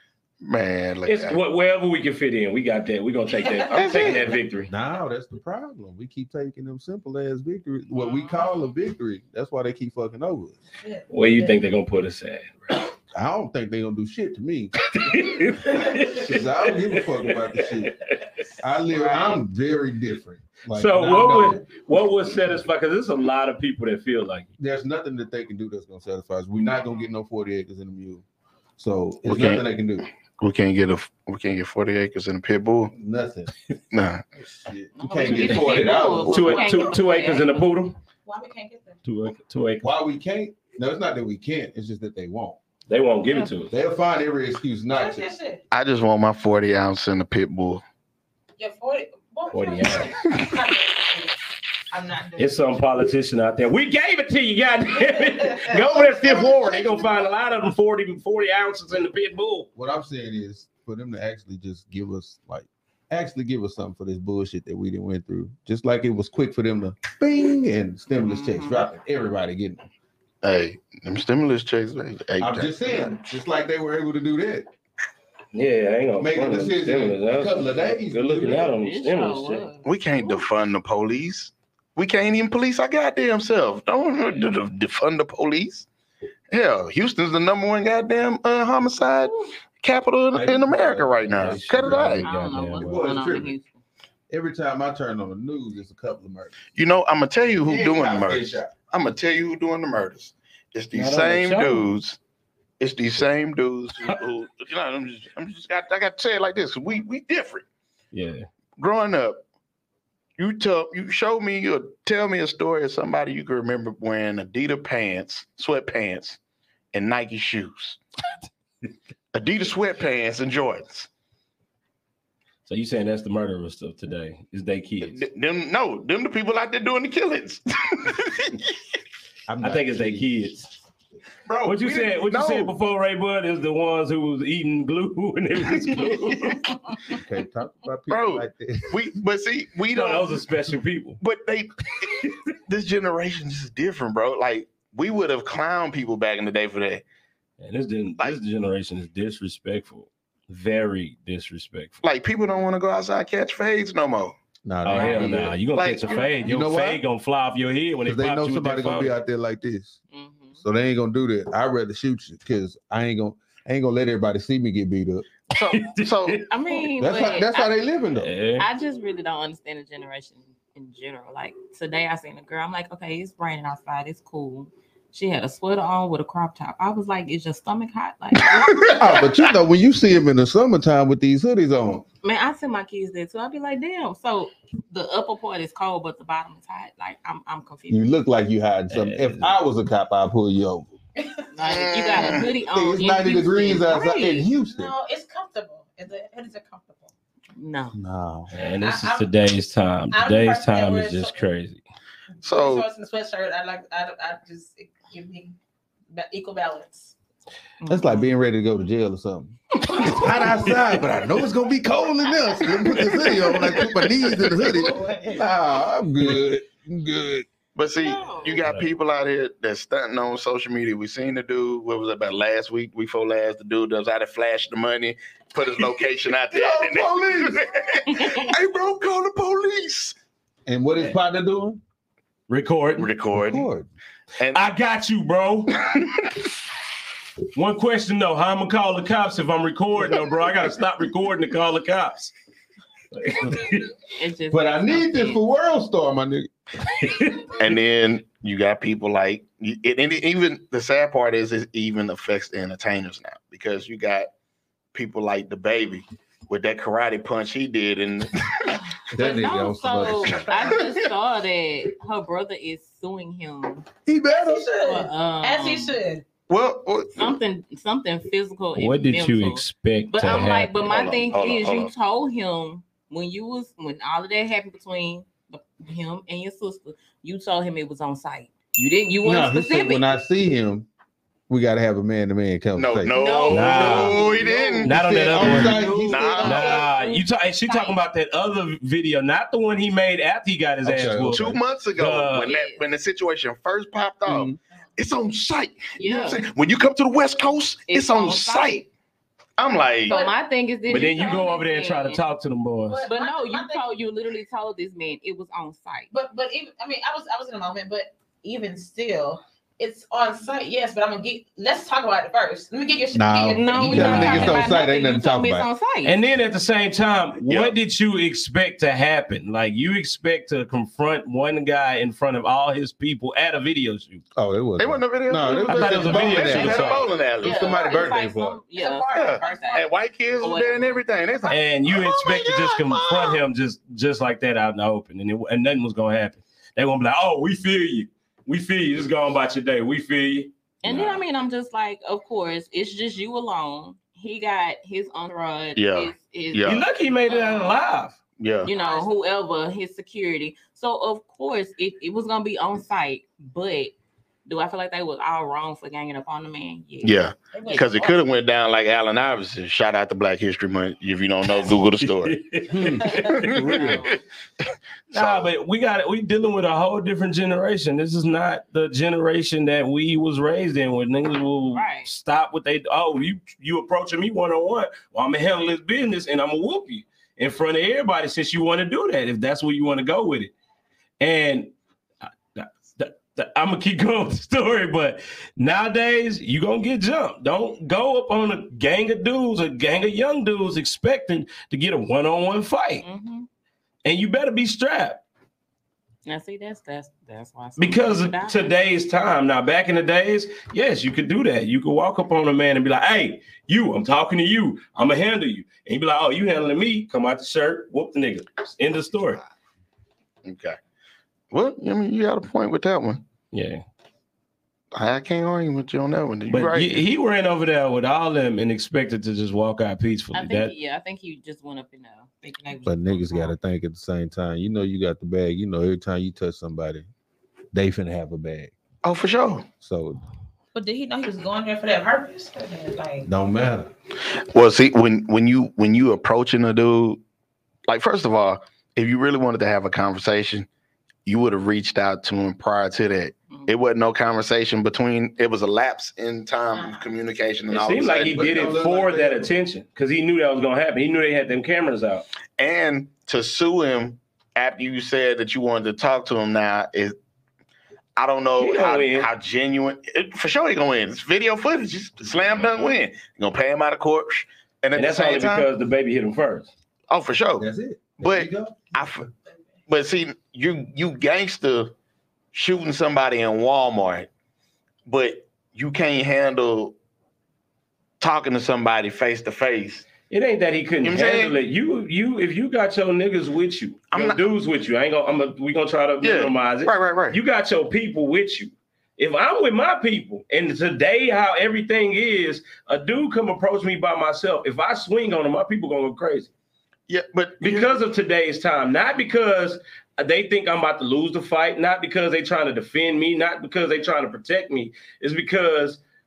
Man, look It's at- wh- wherever we can fit in. We got that. We gonna take that. I'm That's taking it. that victory. Now that's the problem. We keep taking them simple ass victories. What Uh-huh. we call a victory. That's why they keep fucking over. us. Where you think they're gonna put us at? I don't think they gonna do shit to me. Cause Cause I don't give a fuck about the shit. I live. I'm very different. So and I what know would- What would satisfy? Because there's a lot of people that feel like There's nothing that they can do that's gonna satisfy us. We're not gonna get no 40 acres in the mule. So there's Okay. nothing they can do. we can't get a we can't get forty acres in a pit bull. Nothing. Nah, Shit. No, You can't we get can't forty get dollars. bulls. two two two acres in a poodle. Why we can't get there? Two ac- two acres. Why we can't? No, it's not that we can't. It's just that they won't. They won't give it to us. They'll find every excuse not That's to. that shit. I just want my forty ounce in a pit bull. Yeah, 40. what- 40 I'm not doing It's it. some politician out there. We gave it to you, goddamn it. Go over there, Fifth Ward. They're gonna find a lot of them 40, 40 ounces in the pit bull. What I'm saying is for them to actually just give us like actually give us something for this bullshit that we didn't went through. Just like it was quick for them to bing and stimulus checks Mm-hmm. Mhm. dropping. Everybody getting them. Hey, them stimulus checks. Hey, hey, I'm just saying, just like they were able to do that. Yeah, I ain't gonna Make a front on them decision stimulus. in a That's- couple of days. Good looking out on them stimulus. check. we can't defund the police. We can't even police our goddamn self. Don't de- de- defund the police. Hell, Houston's the number one goddamn uh, homicide capital in, in America right now. Cut it out. I don't know what's Goddamn going on in tripping. Houston. Every time I turn on the news, it's a couple of murders. You know, I'm gonna tell you who Yeah, doing the cops get murders. shot. I'm gonna tell you who doing the murders. It's these Not on the same show. dudes. It's these same dudes who, who you know. I'm just, I'm just got, I got to say it like this. We we different. Yeah. Growing up, you tell you show me you tell me a story of somebody you can remember wearing Adidas pants, sweatpants, and Nike shoes. Adidas sweatpants and Jordans. So you saying that's the murderers of today? Is they kids? Th- them no, them the people out there doing the killings. I'm I not think it's their kidding. kids. Bro, What you we didn't- said? What you no. said before, Ray Bud? Is the ones who was eating glue and it was glue. You can't talk about people Bro. like that. We but see, we you know, don't those are special people. but they this generation is different, bro. Like we would have clowned people back in the day for that. And this, gen- this generation is disrespectful. very disrespectful. Like people don't want to go outside catch fades no more. Nah, Oh nah, hell yeah. no! You gonna Like, catch a fade? you Your know why? fade gonna fly off your head when 'Cause it they pops know you with somebody that gonna be phone. out there like this, Mm-hmm. so they ain't gonna do that. I'd rather shoot you because I ain't gonna I ain't gonna let everybody see me get beat up. So so I mean, That's but how that's I, how they living though. Yeah. I just really don't understand the generation in general. Like today, I seen a girl. I'm like, okay, it's raining outside. It's cool. She had a sweater on with a crop top. I was like, is your stomach hot? Like, Ah, but you know when you see them in the summertime with these hoodies on, man, I send my kids there too. I'd be like, damn. So the upper part is cold, but the bottom is hot. Like, I'm, I'm confused. you look like you hiding something. If I was a cop, I'd pull you over. Like, you got a hoodie on. it's Oh, in ninety Houston. degrees outside in Right. Houston. No, it's comfortable. It- The hoodies are comfortable. No. No, And this is I- I'm- today's I'm time. the Today's person that time is wears just so- crazy. So- shorts and sweatshirt. I like. I, I just it give me ba- equal balance. that's like being ready to go to jail or something. It's hot outside, but I know it's gonna be cold in there. So let me put this hoodie on. Like put my knees in the hoodie. Nah, I'm good. I'm good. But see, No. you got Yeah. people out here that's stunting on social media. We seen the dude, what was it about last week, week before last, the dude that was out there flashed the money, put his location out there. Yo, and then- hey, bro, call the police. And what is partner doing? Record. Record. Record. And I got you, bro. One question though, how I'm gonna call the cops if I'm recording though, bro? I gotta stop recording to call the cops. It's just But I need this for World Star, my nigga. and then you got people like, you- and and even the sad part is, it even affects the entertainers now because you got people like the baby with that karate punch he did, and That But nigga no, on some other so shit. I just saw that her brother is suing him. He better. As he For, should. um, As he should. well, oh, well, Something, something physical. and What did you mental. expect But to I'm like, happen? but my Hold on, thing hold on, is, hold you on. told him when you was when all of that happened between the, him and your sister, you told him it was on site. You didn't. You No, weren't he said specific. when I see him, we gotta have a man to man no, conversation. no, no, Nah. he didn't. Not on He that said other one. on-site, he said Nah. on-site. Nah, you talk, she talking about that other video, not the one he made after he got his Okay, ass okay. whooped. two months ago Uh, when that when the situation first popped off. Mhm. It's on site. You know yeah. what I'm saying? When you come to the West Coast, it's, It's on, on site. site. I'm like, So my thing is, did But then you tell go this over there and try to man- talk to them boys. But My- no, you my thing- told you literally told this man it was on site. But but even I mean I was I was in a moment, but even still, it's on site. Yes, but I'm gonna get. Let's talk about it first. Let me get your. shit- No. get your- No, You we tell not me talking it's about on site, ain't nothing. nothing You to talk told me it's about. on site. And then at the same time, Yeah. what did you expect to happen? Like you expect to confront one guy in front of all his people at a video shoot. Oh, it was. they wasn't a video. No, they they was I thought it was a video was game, at a sorry. bowling alley. Yeah. somebody's it's birthday like party. some- Yeah. Yeah. birthday. And white kids was there and everything. They was like, And you Oh my expect to just God, confront Mom. him just just like that out in the open, and, it, and nothing was gonna happen. They gonna be like, "Oh, we feel you, we feel you. Just go on about your day. We feel you." And then Nah. I mean, I'm just like, of course, it's just you alone. He got his entourage. Yeah. His, his, Yeah. You lucky he made it out alive. yeah. You know, whoever his security. So of course, it, it was gonna be on site. But do I feel like they was all wrong for ganging up on the man? Yeah, It was because it on- could have went down like Allen Iverson. Shout out to Black History Month. If you don't know, Google the story. Yeah. Nah, So- but we got we dealing with a whole different generation. This is not the generation that we was raised in where niggas will Right. stop what they oh, you you approaching me one on one. Well, I'm gonna handle this business and I'm gonna whoop you in front of everybody since you want to do that, if that's where you want to go with it. And I'm gonna keep going with the story, but nowadays you gonna get jumped. Don't go up on a gang of dudes, a gang of young dudes expecting to get a one-on-one fight. Mhm. And you better be strapped. Now see, that's that's that's why. some Because people die. of today's time, now back in the days, yes, you could do that. You could walk up on a man and be like, "Hey, you, I'm talking to you. I'm gonna handle you," and you be like, "Oh, you handling me? Come out the shirt, whoop the nigga." End of story. Okay. Well, I mean, you got a point with that one. Yeah, I can't argue with you on that one. You but right. he, he ran over there with all them and expected to just walk out peacefully. I think that he- yeah, I think he just went up in there. thinking they was But just niggas got gonna to think at the same time. You know, you got the bag. You know, every time you touch somebody, they finna have a bag. oh, for sure. So But did he know he was going there for that purpose? Like don't matter. Well, see, when when you when you approaching a dude, like first of all, if you really wanted to have a conversation, you would have reached out to him prior to that. come. It wasn't no conversation between. It was a lapse in time of communication. And It all seemed of a like sudden, he but did it it don't look for like that that. attention because he knew that was gonna happen. He knew they had them cameras out. and to sue him after you said that you wanted to talk to him now is I don't know He gonna win. how, how genuine it, for sure he gonna win. It's video footage, just slam dunk win. You gonna pay him out of court. sh- And at And the that's only same time, because the baby hit him first. oh for sure. That's it. But- There you go. I f- but see, you you gangster shooting somebody in Walmart, but you can't handle talking to somebody face to face. It ain't that he couldn't You know what I'm handle it. You, you, if you got your niggas with you, I'm your not- dudes with you, I ain't gonna. I'm gonna. We gonna try to Yeah. minimize it. Right, right, right. You got your people with you. If I'm with my people, and today how everything is, a dude come approach me by myself. If I swing on him, my people gonna go crazy yeah, but because of today's time. Not because they think I'm about to lose the fight. Not because they trying to defend me. Not because they trying to protect me. It's because